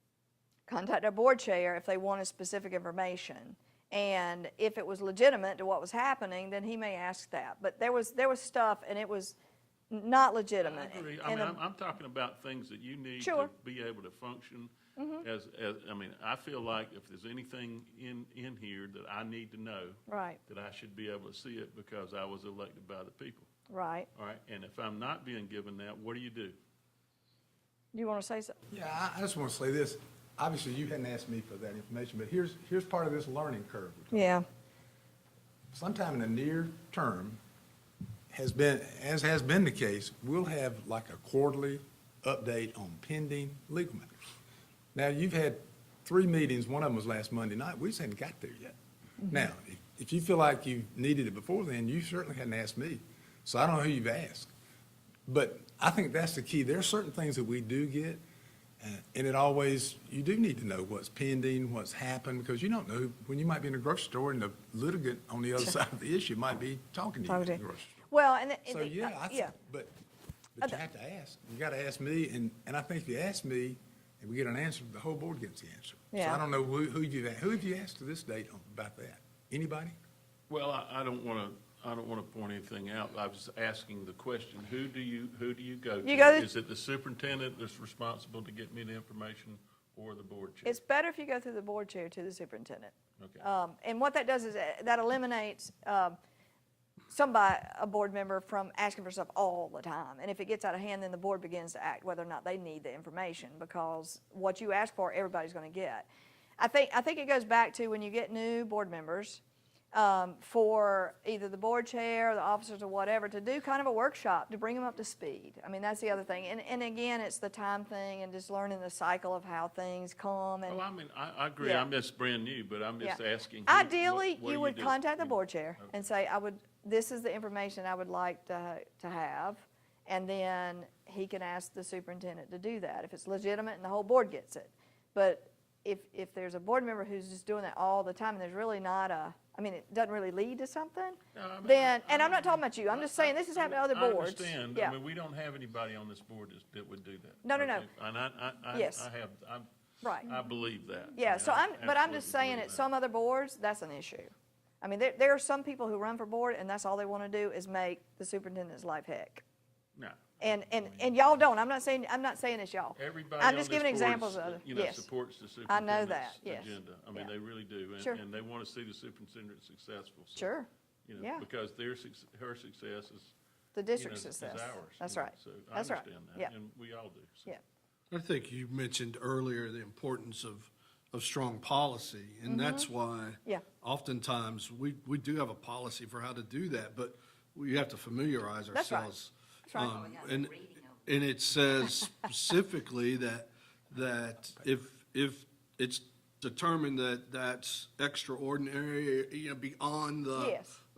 contact our board chair if they wanted specific information. And if it was legitimate to what was happening, then he may ask that. But there was, there was stuff and it was n- not I legitimate. agree. I Uh, And mean, the- I'm, I'm talking about things that you need Sure. Mm-hmm. to be able to function as, as, I mean, I feel like if there's anything in, in here that I need to know, Right, that I should be able to see it because I was elected by the people, right. all right? And if I'm not being given that, what do you do? You want to say something? Yeah, I, I just want to say this. Obviously, you hadn't asked me for that information, but here's, here's part of this learning curve. Yeah, Sometime in the near term, has been, as has been the case, we'll have like a quarterly update on pending legal matters. Now, you've had three meetings, one of them was last Monday night, we just hadn't got there yet. Now, if- if you feel like you needed it before then, you certainly hadn't asked me, so I don't know who you've asked. But I think that's the key. There are certain things that we do get, uh, and it always, you do need to know what's pending, what's happened, because you don't know, when you might be in a grocery store and the litigant on the other side of the issue might be talking to you in talk the to- grocery store. well, and. the- and So, the- uh, yeah, I, th- Yeah, but, but you have to ask. You gotta ask me, and, and I think if you ask me, and we get an answer, the whole board gets the answer. So Yeah. I don't know who, who you've, a- who have you asked to this date on- about that? Anybody? Well, I, I don't wanna, I don't wanna point anything out. I was asking the question, who do you, who do you go to? You go to- Is it the superintendent that's responsible to get me the information or the board chair? it's better if you go through the board chair to the superintendent. Okay. Um, And what that does is uh, that eliminates um, somebody, a board member, from asking for stuff all the time. And if it gets out of hand, then the board begins to act whether or not they need the information because what you ask for, everybody's going to get. I think, I think it goes back to when you get new board members um, for either the board chair, or the officers or whatever, to do kind of a workshop to bring them up to speed. I mean, that's the other thing. And, and again, it's the time thing and just learning the cycle of how things come and. Well, I mean, I, I agree, Yeah. I'm just brand new, but I'm just Yeah. asking. who- what- Ideally, what do you would do? contact the You- board chair and say, I would, this is the information I would like to, to have. And then he can ask the superintendent to do that if it's legitimate and the whole board gets it. But if, if there's a board member who's just doing that all the time and there's really not a, I mean, it doesn't really lead to something, No, I mean, then, I- and I I'm not don't- talking about you, I'm just I- saying this has I- happened to other boards. I understand, Yeah. I mean, we don't have anybody on this board that's- that would do that. No, no, no. okay? And I, I, I, Yes. I have, I. Right. I believe that. Yeah, I so I'm, but I'm just absolutely saying, believe at that. some other boards, that's an issue. I mean, there, there are some people who run for board, and that's all they want to do is make the superintendent's life heck. No. And, and, and y'all don't, I'm not saying, I'm not saying it's y'all. Everybody on I'm this just board, giving examples is, of uh, other- you know, yes. supports the I know superintendent's that, yes. agenda. I mean, Yeah. they really do. Sure. And, and they want to see the superintendent successful. so, Sure. You Yeah. know, because their, suc- her success is, The you know, district's is ours. success. you That's know, right. So I That's right. understand Yeah, that, and we all do. so. yeah, I think you mentioned earlier the importance of, of strong policy, and that's why Mm-hmm. Yeah. oftentimes we, we do have a policy for how to do that, but we have to familiarize That's right. ourselves. That's right. Um, And, and it says specifically that, that if, if it's determined that that's extraordinary, you know, beyond the Yes.